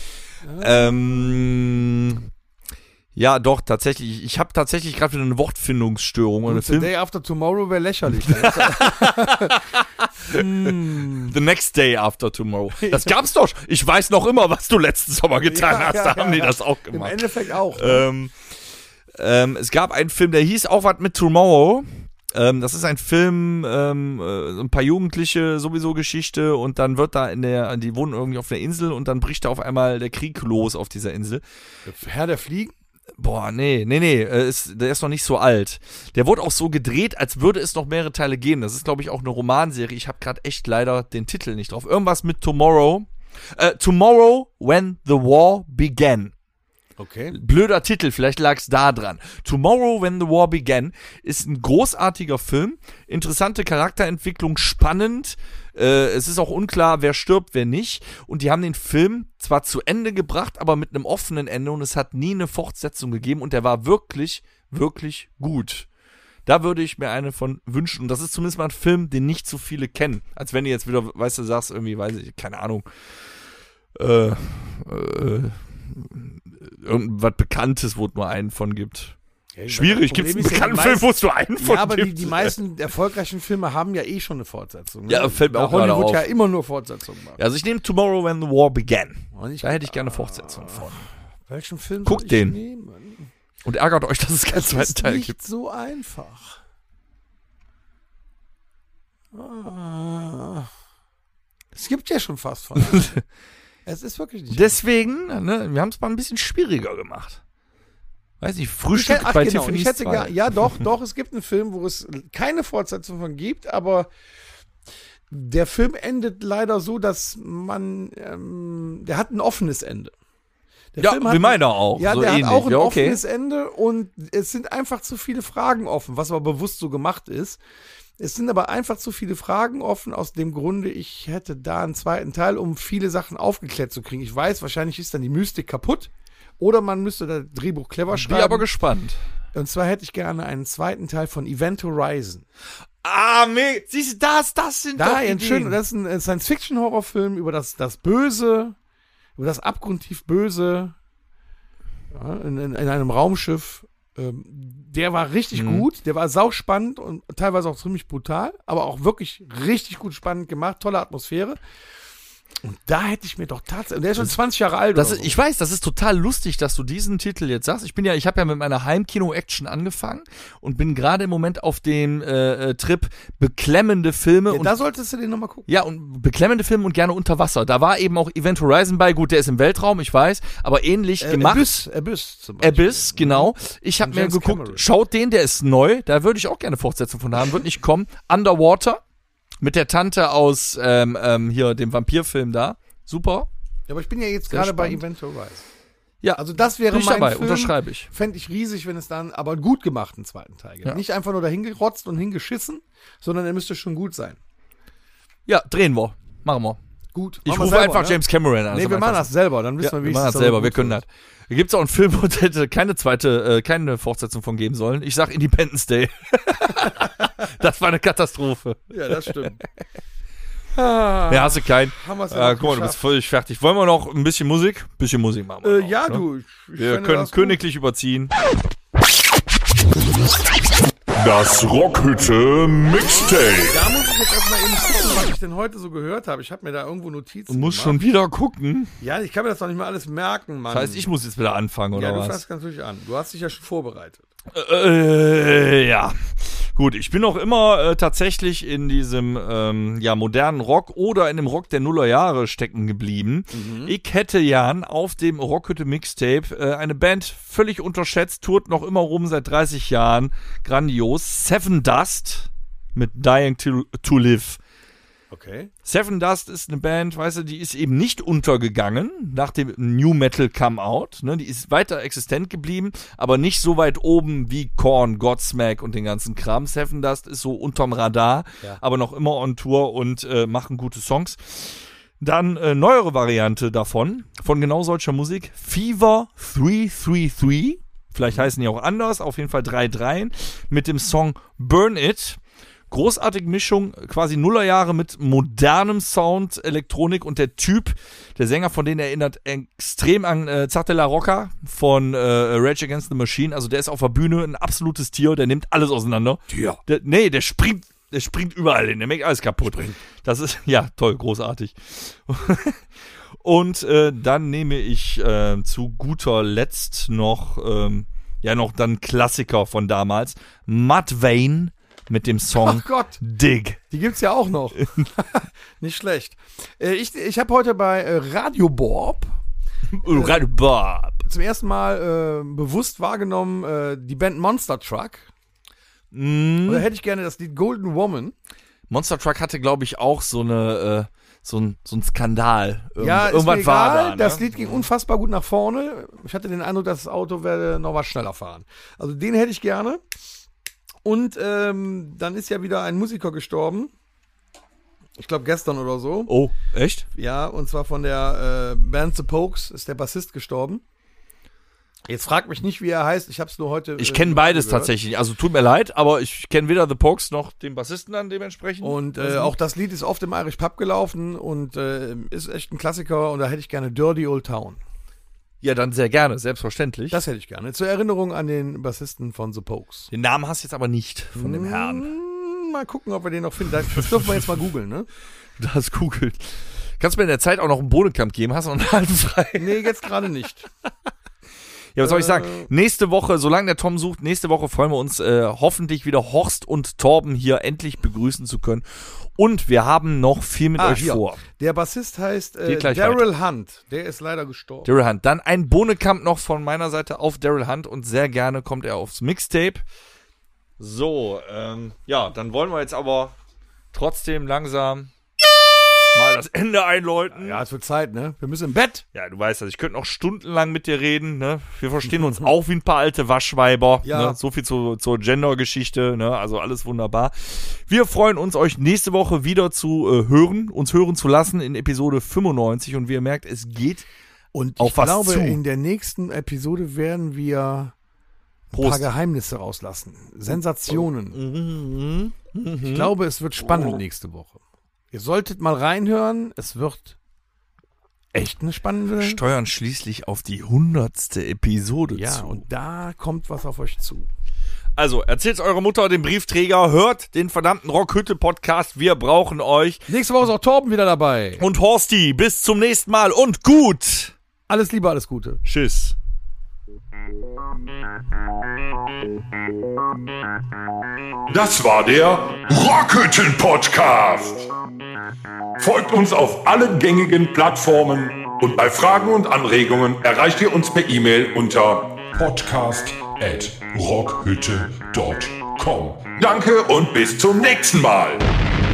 Ähm, ja, doch, tatsächlich. Ich habe tatsächlich gerade wieder eine Wortfindungsstörung. Und der The Film Day After Tomorrow wäre lächerlich. The Next Day After Tomorrow. Das gab's doch. schon. Ich weiß noch immer, was du letzten Sommer getan Ja, hast. ja, Da haben ja, die ja. das auch Im Äh, gemacht. Endeffekt auch. ähm, ähm, es gab einen Film, der hieß auch was mit Tomorrow. Ähm, das ist ein Film, ähm, äh, so ein paar Jugendliche sowieso Geschichte und dann wird da in der, die wohnen irgendwie auf einer Insel und dann bricht da auf einmal der Krieg los auf dieser Insel. Herr der Fliegen? Boah, nee, nee, nee, äh, ist, der ist noch nicht so alt. Der wurde auch so gedreht, als würde es noch mehrere Teile geben. Das ist, glaube ich, auch eine Romanserie. Ich habe gerade echt leider den Titel nicht drauf. Irgendwas mit Tomorrow. Äh, Tomorrow, when the war began. Okay. Blöder Titel, vielleicht lag es da dran. Tomorrow When the War Began ist ein großartiger Film, interessante Charakterentwicklung, spannend. Äh, es ist auch unklar, wer stirbt, wer nicht. Und die haben den Film zwar zu Ende gebracht, aber mit einem offenen Ende und es hat nie eine Fortsetzung gegeben und der war wirklich, wirklich gut. Da würde ich mir eine von wünschen. Und das ist zumindest mal ein Film, den nicht so viele kennen. Als wenn du jetzt wieder, weißt du, sagst irgendwie, weiß ich, keine Ahnung, äh, äh, irgendwas Bekanntes, wo es nur einen von gibt. Schwierig, gibt es einen bekannten Film, wo es nur einen von Ja, aber die, gibt? die meisten erfolgreichen Filme haben ja eh schon eine Fortsetzung. Ja, fällt mir Weil auch gerade Hollywood auf. ja immer nur Fortsetzungen macht. Ja, also ich nehme Tomorrow When the War Began. Und ich- Ah. da hätte ich gerne Fortsetzung von. Welchen Film Guck soll ich den. nehmen? Und ärgert euch, dass es keinen Das zweiten ist Teil nicht gibt. so einfach. Ah. Es gibt ja schon fast von. allem. es ist wirklich nicht. Deswegen, ne, wir haben es mal ein bisschen schwieriger gemacht. Weiß nicht, Ich Frühstück hätte, ach, bei genau, Tiffany's ich hätte zwei. gar, ja doch, doch, es gibt einen Film, wo es keine Fortsetzung von gibt, aber der Film endet leider so, dass man, ähm, der hat ein offenes Ende. Der Ja, Film wie meiner auch. Ja, so der ähnlich. hat auch ein ja, okay. offenes Ende und es sind einfach zu viele Fragen offen, was aber bewusst so gemacht ist. Es sind aber einfach zu viele Fragen offen, aus dem Grunde, ich hätte da einen zweiten Teil, um viele Sachen aufgeklärt zu kriegen. Ich weiß, wahrscheinlich ist dann die Mystik kaputt. Oder man müsste das Drehbuch clever Bin schreiben. aber gespannt. Und zwar hätte ich gerne einen zweiten Teil von Event Horizon. Ah, mega. Siehst du, das, das sind Da, doch ein schön, das ist ein äh, Science-Fiction-Horrorfilm über das, das Böse, über das abgrundtief Böse ja, in, in, in einem Raumschiff. Ähm, der war richtig Mhm. gut, der war sauspannend und teilweise auch ziemlich brutal, aber auch wirklich richtig gut spannend gemacht, tolle Atmosphäre. Und da hätte ich mir doch tatsächlich, und der ist schon 20 Jahre alt. Das oder ist, so. ich weiß, das ist total lustig, dass du diesen Titel jetzt sagst. Ich bin ja, ich habe ja mit meiner Heimkino-Action angefangen und bin gerade im Moment auf dem äh, äh, Trip beklemmende Filme ja, und da solltest du den nochmal gucken. ja, und beklemmende Filme und gerne unter Wasser. Da war eben auch Event Horizon bei. Gut, der ist im Weltraum, ich weiß, aber ähnlich gemacht. Äh, Abyss, Abyss zum Beispiel. Abyss, genau. Ich habe Und mir James geguckt, Cameron. schaut den, der ist neu. Da würde ich auch gerne Fortsetzung von haben, wird nicht kommen. Underwater mit der Tante aus ähm, ähm, hier dem Vampirfilm da. Super. Ja, aber ich bin ja jetzt Sehr gerade bei spannend. Event Horizon. Ja, Also das wäre bin ich mein dabei, Film. unterschreibe ich. Fände ich riesig, wenn es dann aber einen gut gemachten zweiten Teil gibt. Ja. Nicht einfach nur dahingerotzt und hingeschissen, sondern er müsste schon gut sein. Ja, drehen wir. Machen wir. Gut. Ich Machen wir rufe selber, einfach ne? James Cameron an. Also Nee, wir machen das selber, dann wissen Ja, wir, wir wie machen das selber, wir können das. Da gibt's auch einen Film, wo es hätte keine zweite, äh, keine Fortsetzung von geben sollen. Ich sag Independence Day. das war eine Katastrophe. Ja, das stimmt. Nee, hast du keinen. Ah. Haben wir's ja äh, noch guck mal, geschafft. du bist völlig fertig. Wollen wir noch ein bisschen Musik? Ein bisschen Musik machen wir. äh, noch, ja, ne? du. Ich, ich Wir fände können das gut. königlich überziehen. Das Rockhütte Mixtape. Da muss ich jetzt erstmal eben gucken, was ich denn heute so gehört habe. Ich habe mir da irgendwo Notizen Du musst gemacht. schon wieder gucken. Ja, ich kann mir das doch nicht mal alles merken, Mann. Das heißt, ich muss jetzt wieder anfangen, oder Ja, du was? fängst ganz natürlich an. Du hast dich ja schon vorbereitet. Äh, ja. Gut, ich bin auch immer äh, tatsächlich in diesem ähm, ja, modernen Rock oder in dem Rock der Nullerjahre stecken geblieben. Ich hätte Jan auf dem Rockhütte Mixtape äh, eine Band völlig unterschätzt, tourt noch immer rum seit 30 Jahren. Grandios. Seven Dust mit Dying to, to Live. Okay. Seven Dust ist eine Band, weißt du, die ist eben nicht untergegangen nach dem New Metal Come Out. Ne? Die ist weiter existent geblieben, aber nicht so weit oben wie Korn, Godsmack und den ganzen Kram. Seven Dust ist so unterm Radar, aber noch immer on Tour und äh, machen gute Songs. Dann äh, neuere Variante davon, von genau solcher Musik, Fever 333. Vielleicht heißen die auch anders, auf jeden Fall drei Dreien, mit dem Song Burn It. Großartige Mischung, quasi Nullerjahre mit modernem Sound, Elektronik und der Typ, der Sänger von denen erinnert extrem an äh, Zarte La Rocca von äh, Rage Against the Machine. Also der ist auf der Bühne ein absolutes Tier, der nimmt alles auseinander. Tier. Der, nee, der springt, der springt überall hin, der macht alles kaputt. Das ist, ja, toll, großartig. Und äh, dann nehme ich äh, zu guter Letzt noch, ähm, ja, noch dann Klassiker von damals, Matt Vane mit dem Song Ach Gott. Dig. Die gibt's ja auch noch. Nicht schlecht. Äh, Ich, ich habe heute bei äh, Radio Borb Right, Bob. zum ersten Mal äh, bewusst wahrgenommen äh, die Band Monster Truck. Mhm. Und da hätte ich gerne das Lied Golden Woman. Monster Truck hatte, glaube ich, auch so eine, äh, so ein, so ein Skandal. Irgend, Ja, ist irgendwas mir war egal. da. Ne? Das Lied ging unfassbar gut nach vorne. Ich hatte den Eindruck, dass das Auto werde noch was schneller fahren. Also den hätte ich gerne. Und ähm, dann ist ja wieder ein Musiker gestorben. Ich glaube gestern oder so. oh, echt? Ja, und zwar von der äh, Band The Pokes ist der Bassist gestorben. Jetzt fragt mich nicht, wie er heißt. Ich habe es nur heute. Ich äh, kenne beides gehört. tatsächlich. Also tut mir leid, aber ich kenne weder The Pokes noch den Bassisten dann dementsprechend. Also Und äh, auch das Lied ist oft im Irish Pub gelaufen und äh, ist echt ein Klassiker. Und da hätte ich gerne Dirty Old Town. ja, dann sehr gerne, selbstverständlich. Das hätte ich gerne. Zur Erinnerung an den Bassisten von The Pokes. den Namen hast du jetzt aber nicht von dem Herrn. Hm, Mal gucken, ob wir den noch finden. Das dürfen wir jetzt mal googeln, ne? Das googelt. Kannst du mir in der Zeit auch noch einen Bodenkampf geben? Hast du noch einen halben frei? Nee, jetzt gerade nicht. Ja, was soll ich sagen? Nächste Woche, solange der Tom sucht, nächste Woche freuen wir uns äh, hoffentlich wieder Horst und Torben hier endlich begrüßen zu können. Und wir haben noch viel mit Ah, euch hier. vor. Der Bassist heißt äh, Geht gleich Daryl Hunt. Der ist leider gestorben. Daryl Hunt. Dann ein Bohnekamp noch von meiner Seite auf Daryl Hunt und sehr gerne kommt er aufs Mixtape. So, ähm, ja, dann wollen wir jetzt aber trotzdem langsam mal das Ende einläuten. Ja, es wird Zeit, ne? Wir müssen im Bett. Ja, du weißt das. Ich könnte noch stundenlang mit dir reden. Ne? Wir verstehen uns auch wie ein paar alte Waschweiber. Ja. Ne? So viel zu, zur Gender-Geschichte. Ne? Also alles wunderbar. Wir freuen uns, euch nächste Woche wieder zu äh, hören, uns hören zu lassen in Episode 95. Und wie ihr merkt, es geht Und ich Auf was glaube, zu. in der nächsten Episode werden wir ein paar Prost. Oh. Geheimnisse rauslassen. Sensationen. Mhm, Ich glaube, es wird spannend nächste Woche. Ihr solltet mal reinhören. Es wird echt eine spannende. Steuern schließlich auf die hundertste Episode ja, zu. und da kommt was auf euch zu. Also, erzählt's eurer Mutter, dem Briefträger, hört den verdammten Rockhütte-Podcast. Wir brauchen euch. Nächste Woche ist auch Torben wieder dabei. Und Horsti, bis zum nächsten Mal und gut. Alles Liebe, alles Gute. Tschüss. Das war der Rockhütten Podcast. Folgt uns auf allen gängigen Plattformen und bei Fragen und Anregungen erreicht ihr uns per E-Mail unter podcast@rockhütte.com. Danke und bis zum nächsten Mal.